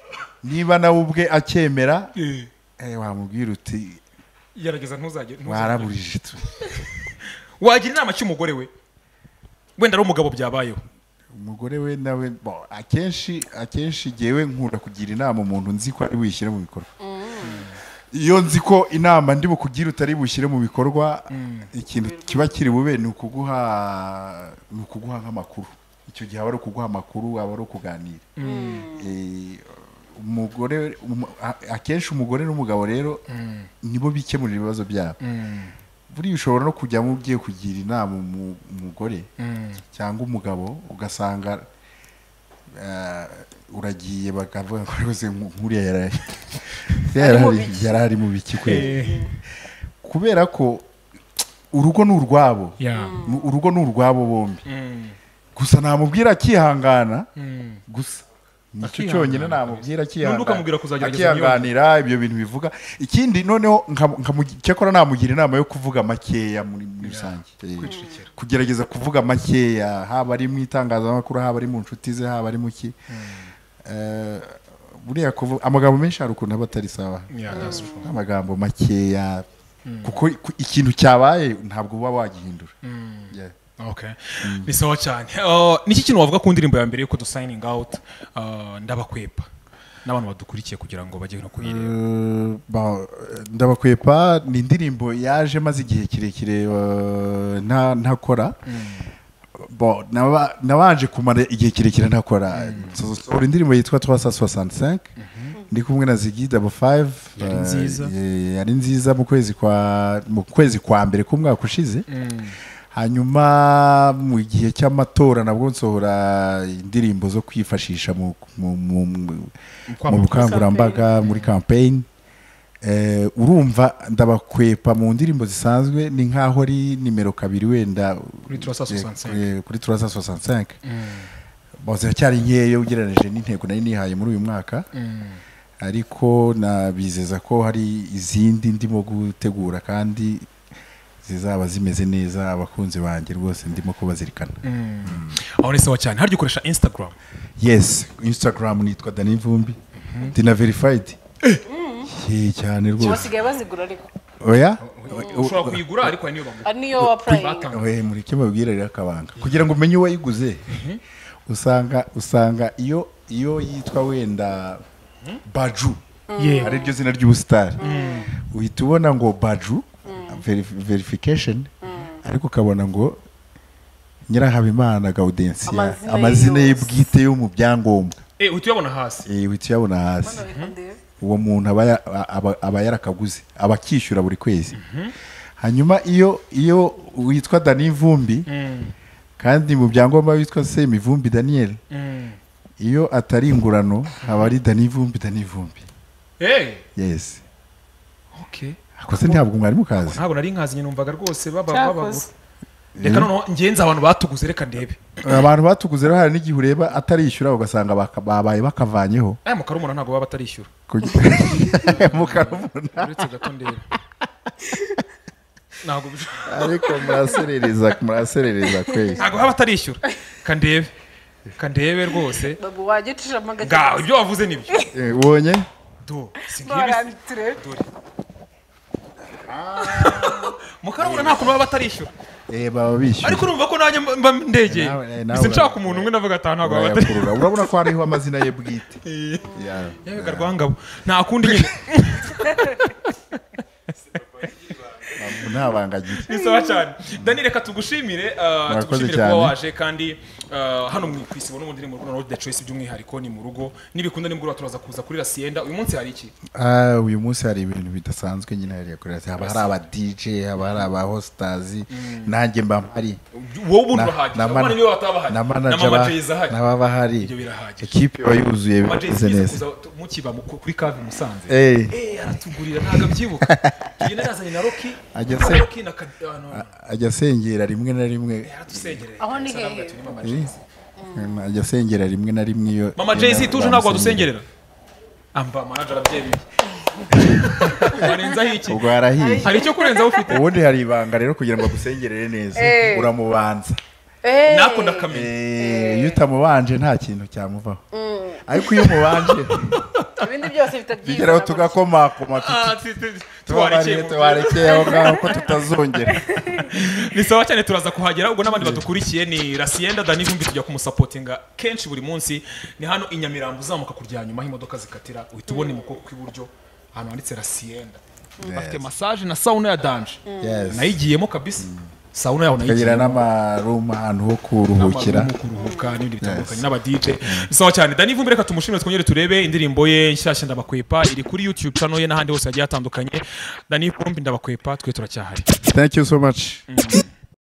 Niba nawe ubwe acyemera wamubwira uti gerageza ntuzajye ntuzajye. waraburije tu. Wagira inama cy'umugore we. Wenda ari umugabo byabayeho. Umugore we nawe bo, akenshi akenshi jyewe nkunda kugira inama umuntu nzi ko ari buyishyire mu bikorwa. Iyo nzi ko inama ndi bukugire utari bushyire mu bikorwa ikintu kiba kiri bube ni ukuguha ni ukuguha nk'amakuru. Icyo gihe aba ari ukuguha amakuru aba ari ukuganira. Eh, umugore umu- a- akenshi umugore n'umugabo rero nibo bikemurira ibibazo byabo. Buriya ushobora no kujyamo ugiye kugira inama umu- umugore cyangwa umugabo ugasanga eh, uragiye bakavuga ngo rwose nk'uriya yari ari- mu biki kwe. Kubera ko urugo ni urwabo. Urugo ni urwabo bombi. Mm. gusa namubwira akihangana Mm. gusa ni cyo cyonyine namubwira akihanganira ibyo bintu bivuga. Ikindi noneho cyakora namugira inama yo kuvuga makeya muri rusange. Eh, kugerageza kuvuga makeya. Haba ari mu itangazamakuru haba ari mu nshuti ze haba ari mu ki. Eh, buriya kuvuga amagambo menshi hari ukuntu aba atari sawa. True. amagambo makeya. Kuko ku- ikintu cyabaye ntabwo uba wagihindura. Okay. Ni sawa cyane Uh, niki kintu wavuga ku ndirimbo ya mbere yuko du signing out uh, ndabakwepa. N'abantu badukurikiye kugira ngo bajye no kuyireba. Ba- ndabakwepa ni indirimbo yaje maze igihe kirekire nta- ntakora. Naba- nabanje kumara igihe kirekire ntakora. Sohora indirimbo yitwa 365 ndi kumwe na zigi double five. Yari nziza. yari nziza mu kwezi kwa mu kwezi kwa mbere k'umwaka ushize. Hanyuma mu gihe cy'amatora nabwo nsohora indirimbo zo kwifashisha mu, bukangurambaga muri campaign. Eh, urumva ndabakwepa mu ndirimbo zisanzwe ni nk'aho ari nimero kabiri wenda Kuri 365. kuri 365 Bon, ziracyari nkeya ugereranyije n'intego nari nihaye muri uyu mwaka. Ariko nabizeza ko hari izindi ndimo gutegura kandi zizaba zimeze neza abakunzi banjye rwose ndimo kubazirikana. Aho ni sawa cyane. Harya ukoresha instagram? Yes instagram nitwa dani vumbi. Dina verified. Ye, cyane rwose. Basigaye bazigura ariko. Oya ushobora kuyigura ariko hari niyo muri cyo mabwira rero akabanga. Kugira ngo umenye uwayiguze usanga usanga iyo iyo yitwa wenda baju. Yeah. ari ryo zina ry'ubusitari. Uhita ubona ngo baju verification. Ariko ukabona ngo nyirahabimana gaudensia Amazina ye bwite yo mu byangombwa. Eh uhita uyabona hasi. Eh, uhita uyabona hasi. Uwo muntu aba ya- aba- aba yarakaguze aba akishyura buri kwezi. Hanyuma iyo iyo witwa dani vumbi kandi mu byangombwa witwa semivumbi daniel iyo atari ingurano haba ari dani vumbi dani vumbi eh. Okay akose ntabwo mwari mukazi ntabwo nari nkazi nyine numvaga rwose baba babagura reka noneho ngenzi abantu batuguze reka ndebe. Abantu batuguze rero hari n'igihe ureba atarishyura ugasanga babaye bakavanyeho. Aya mu karumuna ntabwo baba batarishyura. Mukarumuna. Uretse gato ndebe. Ntabwo ariko muraserereza muraserereza kwezi ntabwo baba batarishyura. Kandebe kandebe rwose. Ibyo wavuze ni byo Eh, ubonye do si ngibi baranditire mu karumuna nta kuntu baba batarishyura. Eee baba bishyura ariko urumva ko nanjye mba- ndege ndegeye. Eh, ese nshaka umuntu umwe navuga atanu ntabwo baba batarishyura urabona ko hariho amazina ye bwite. Yeah. yewe rwangabo nta kundi nyine nta banga agira. Ni sawa cyane. Dani reka tugushimire uh, tugushimire kuba waje kandi uh, hano mu kwisibo n'ubundi ni mu rugo na choice by'umwihariko ni mu rugo. Nibikunda nimugoroba turaza kuza kuri rasienda uyu munsi hari iki? Ah, uyu munsi hari ibintu bidasanzwe nyine hariya kuri rasi haba hari aba DJ haba hari aba hosters nanjye mba mpari. Wowe ubundi urahagije na abana mana- nibo bataba bahari na na manager n'ababa bahari ibyo birahagije. Ekipe iba yuzuye bimeze neza. mukiba mu- kuri kave musanze. Eh, eh aratugurira ntabwo abyibuka. Tugenda yazanye na Rocky. Ajya asengera rimwe na rimwe. Aho ni hehe? ajya asengera rimwe na rimwe iyo mama iyo Jay Z na- tuje ntabwo wadusengerera amba manager arabyemeye warenzaho iki? Ubwo harahiye. Hari icyo kurenzaho ufite? Ubundi hari ibanga rero kugira ngo agusengerere neza. Eh. uramubanza. Nako ndakamenya Eh, iyo utamubanje nta kintu cyamuvaho. Ariko iyo umubanje ibindi byose bigeraho tugakomakoma tubarekeye aho ngaho ko tutazongera. Ni sawa cyane turaza kuhagera ubwo n'abandi badukurikiye ni rasienda dani vumbi tujya kumusapotinga kenshi buri munsi. Ni hano i nyamirambo uzamuka kurya nyuma aho imodoka zikatira uhita ubona mu kuboko kw'iburyo ahantu handitse rasienda. Bafite massage na sauna ya danje Yes. nayigiyemo kabisa. Sauna yaho tukagira nama room ahantu ho kuruhukira. Kuruhuka n'ibindi bitandukanye n'aba DJ ni sawa cyane. Dani Vumbi reka tumushimire twongere turebe indirimbo ye nshyashya ndabakwepa iri kuri YouTube channel ye n'ahandi hose hagiye hatandukanye. Dani Vumbi ndabakwepa twe turacyahari. Thank you so much.